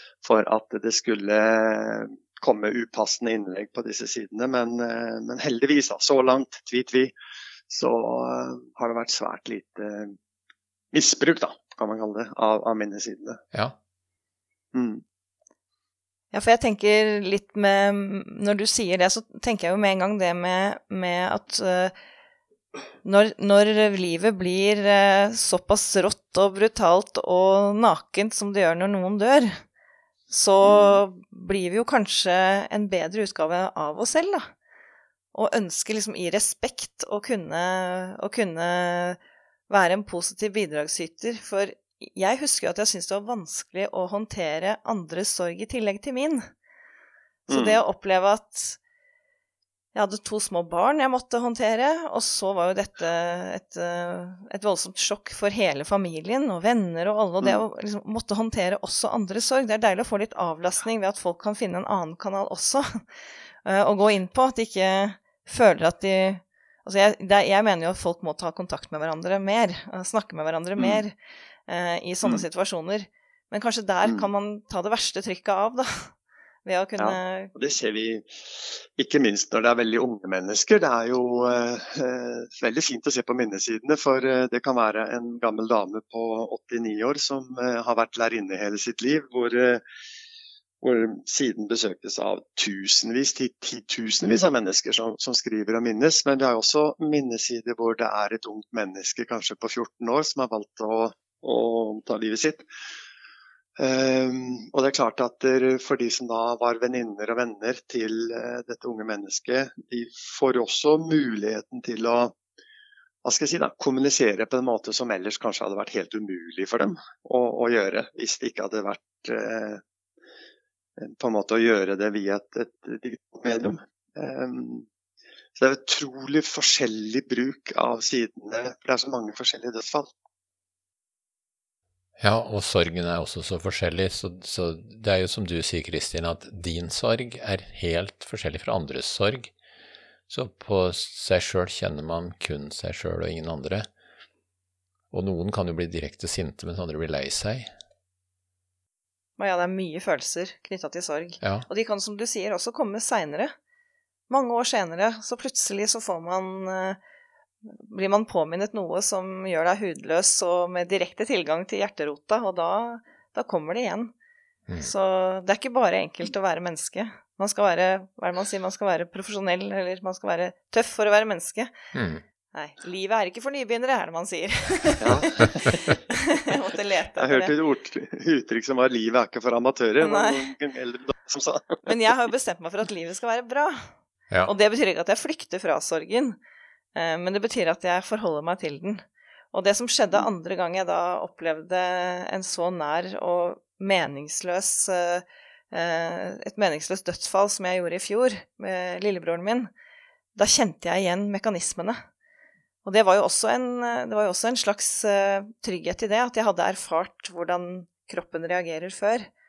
for at det skulle komme upassende innlegg på disse sidene. Men, men heldigvis, så langt, tvi tvi, så har det vært svært lite misbruk, da, kan man kalle det, av, av minnesidene. Ja. Mm. Ja, for jeg tenker litt med Når du sier det, så tenker jeg jo med en gang det med, med at uh, når, når livet blir uh, såpass rått og brutalt og nakent som det gjør når noen dør, så blir vi jo kanskje en bedre utgave av oss selv, da. Og ønsker liksom i respekt å kunne, å kunne være en positiv bidragsyter. For jeg husker jo at jeg syntes det var vanskelig å håndtere andres sorg i tillegg til min. Så Mm. det å oppleve at jeg hadde to små barn jeg måtte håndtere, og så var jo dette et, eh, et voldsomt sjokk for hele familien og venner og alle. Og det å liksom måtte håndtere også andres sorg. Det er deilig å få litt avlastning ved at folk kan finne en annen kanal også eh, å gå inn på. At de ikke føler at de Altså jeg, det, jeg mener jo at folk må ta kontakt med hverandre mer. eh, Snakke med hverandre Mm. Eh, i sånne Mm. situasjoner. Men kanskje der Mm. kan man ta det verste trykket av, da. Ved å kunne ja, Det ser vi ikke minst når det er veldig unge mennesker. Det er jo eh, eh, veldig fint å se på minnesidene, for eh, det kan være en gammel dame på 89 år som eh, har vært lærerinne hele sitt liv, hvor, eh, hvor siden besøkes av tusenvis, ti- titusenvis av mennesker som, som skriver og minnes. Men vi har også minnesider hvor det er et ungt menneske, kanskje på 14 år, som har valgt å, å ta livet sitt. Um, og det er klart at for de som da var venninner og venner til uh, dette unge mennesket, de får også muligheten til å hva skal jeg si da, kommunisere på en måte som ellers kanskje hadde vært helt umulig for dem å, å gjøre, hvis det ikke hadde vært uh, på en måte å gjøre det via et, et digitalt medium. Um, så det er utrolig forskjellig bruk av sidene, for det er så mange forskjellige dødsfall. Ja, og sorgen er også så forskjellig, så, så det er jo som du sier, Kristin, at din sorg er helt forskjellig fra andres sorg. Så på seg sjøl kjenner man kun seg sjøl og ingen andre. Og noen kan jo bli direkte sinte, mens andre blir lei seg. Å ja, det er mye følelser knytta til sorg. Ja. Og de kan, som du sier, også komme seinere. Mange år senere, så plutselig så får man eh, Blir man påminnet noe som gjør deg hudløs og med direkte tilgang til hjerterota, og da, da kommer det igjen. Mm. Så det er ikke bare enkelt å være menneske. Man skal være hva er det man sier, man skal være profesjonell, eller man skal være tøff for å være menneske. Mm. Nei, livet er ikke for nybegynnere, er det man sier. Ja. jeg måtte lete Jeg hørte etter et uttrykk som var 'livet er ikke for amatører'. Nei. noen eldre som sa. Men jeg har jo bestemt meg for at livet skal være bra. Ja. Og det betyr ikke at jeg flykter fra sorgen, men det betyr at jeg forholder meg til den. Og det som skjedde andre gang jeg da opplevde en så nær og meningsløs eh, eh, Et meningsløst dødsfall som jeg gjorde i fjor med lillebroren min, da kjente jeg igjen mekanismene. Og det var jo også en, jo også en slags eh, trygghet i det, at jeg hadde erfart hvordan kroppen reagerer før.